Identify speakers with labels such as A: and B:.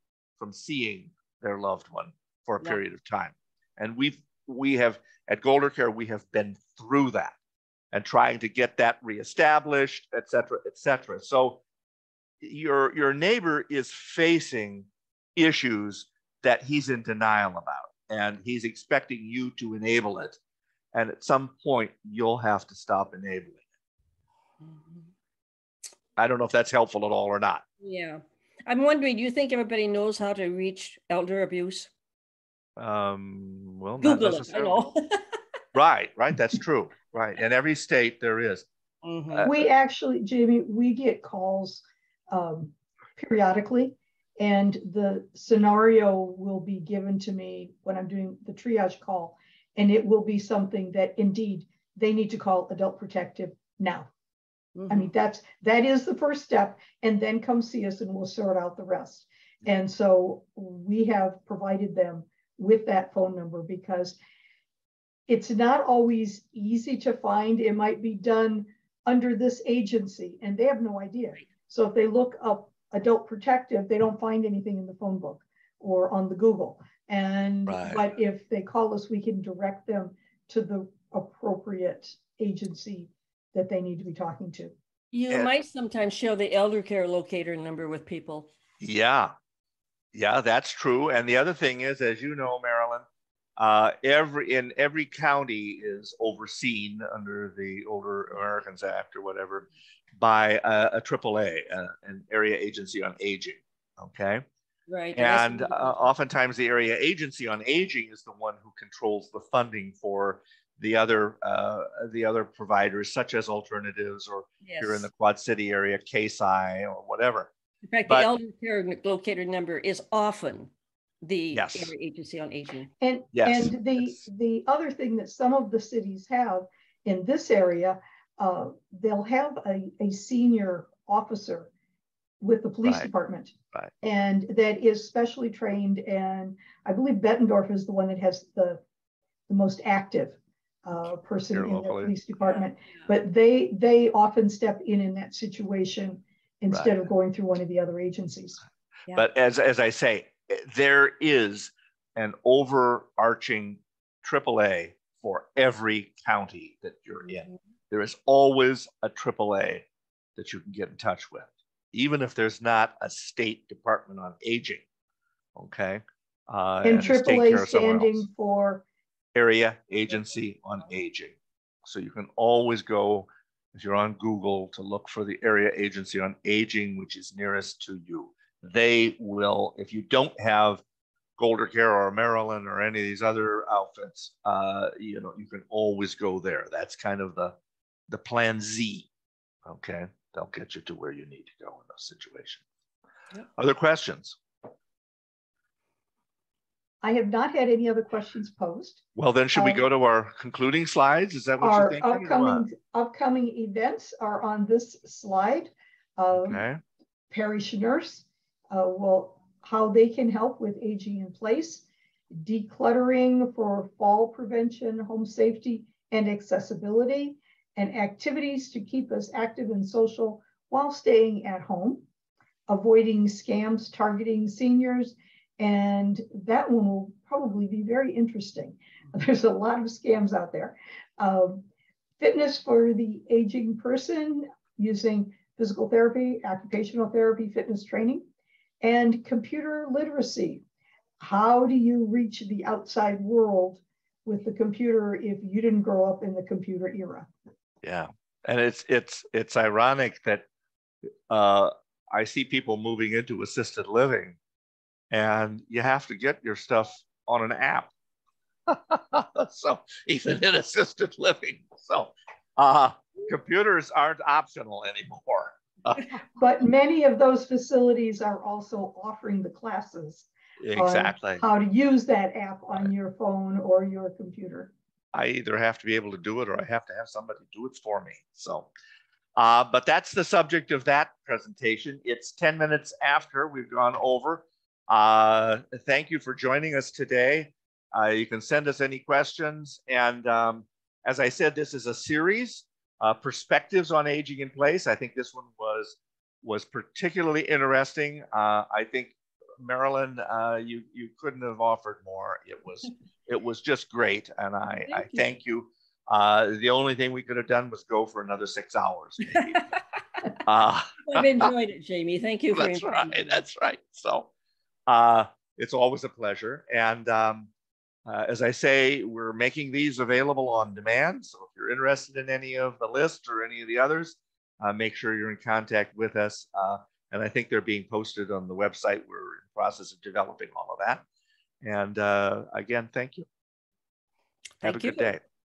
A: from seeing their loved one for a yeah. period of time. And we've we have at GolderCare we have been through that and trying to get that reestablished, et cetera, et cetera. So your your neighbor is facing issues that he's in denial about and he's expecting you to enable it. And at some point you'll have to stop enabling it. Mm-hmm. i don't know if that's helpful at all or not.
B: Yeah. I'm wondering do you think everybody knows how to reach elder abuse?
A: Um well
B: google it i know.
A: Right right that's true. Right in every state there is.
C: Mm-hmm. Uh, we actually jamie we get calls um, periodically. And the scenario will be given to me when I'm doing the triage call. And it will be something that indeed they need to call adult protective now. Mm-hmm. I mean, that's that is the first step. And then come see us and we'll sort out the rest. And so we have provided them with that phone number because it's not always easy to find. It might be done under this agency and they have no idea. So if they look up adult protective, they don't find anything in the phone book or on the Google. And right. but if they call us, we can direct them to the appropriate agency that they need to be talking to.
B: You and, might sometimes show the elder care locator number with people.
A: Yeah. Yeah, that's true. And the other thing is, as you know, Marilyn, uh, every in every county is overseen under the Older Americans Act or whatever by a, a AAA, uh, an area agency on aging. Okay.
B: Right.
A: And uh, oftentimes the area agency on aging is the one who controls the funding for the other uh, the other providers, such as alternatives or yes. here in the Quad City area, CASI or whatever.
B: In fact, but, the elder care locator number is often the yes. area agency on aging.
C: And yes. and the yes. the other thing that some of the cities have in this area uh, they'll have a, a senior officer with the police right. department. Right. And that is specially trained. And I believe Bettendorf is the one that has the, the most active uh, person Here in locally. the police department. Yeah. But they they often step in in that situation instead right. of going through one of the other agencies.
A: Yeah. But as, as I say, there is an overarching AAA for every county that you're in. There is always a AAA that you can get in touch with, even if there's not a state department on aging. Okay.
C: Uh, and, and AAA standing for
A: Area Agency on Aging. So you can always go, if you're on Google, to look for the Area Agency on Aging, which is nearest to you. They will, if you don't have GolderCare or Marilyn or any of these other outfits, uh, you know, you can always go there. That's kind of the the plan Z. Okay, they'll get you to where you need to go in those situations. Yep. Other questions?
C: I have not had any other questions posed.
A: Well, then should um, we go to our concluding slides? Is that what
C: you're
A: thinking?
C: Upcoming, upcoming events are on this slide. Um, okay. Parish nurse uh, will how they can help with aging in place, decluttering for fall prevention, home safety, and accessibility, and activities to keep us active and social while staying at home. avoiding scams targeting seniors. And that one will probably be very interesting. There's a lot of scams out there. Um, fitness for the aging person using physical therapy, occupational therapy, fitness training, and computer literacy. How do you reach the outside world with the computer if you didn't grow up in the computer era?
A: Yeah, and it's it's it's ironic that uh, I see people moving into assisted living, and you have to get your stuff on an app. so even in assisted living, so uh, computers aren't optional anymore.
C: but many of those facilities are also offering the classes
A: exactly
C: how to use that app on your phone or your computer.
A: I either have to be able to do it or I have to have somebody do it for me. So, uh, but that's the subject of that presentation. It's 10 minutes after we've gone over. Uh, thank you for joining us today. Uh, you can send us any questions. And um, as I said, this is a series, uh, Perspectives on Aging in Place. I think this one was, was particularly interesting. Uh, I think Marilyn, uh, you you couldn't have offered more. It was it was just great, and I thank I you. thank you. Uh, the only thing we could have done was go for another six hours.
B: uh, I've enjoyed it, Jamie. Thank you.
A: that's right. That's right. So uh, it's always a pleasure, and um, uh, as I say, we're making these available on demand. So if you're interested in any of the list or any of the others, uh, make sure you're in contact with us. And I think they're being posted on the website. We're in the process of developing all of that. And uh, again, thank you. Thank Have a you. good day.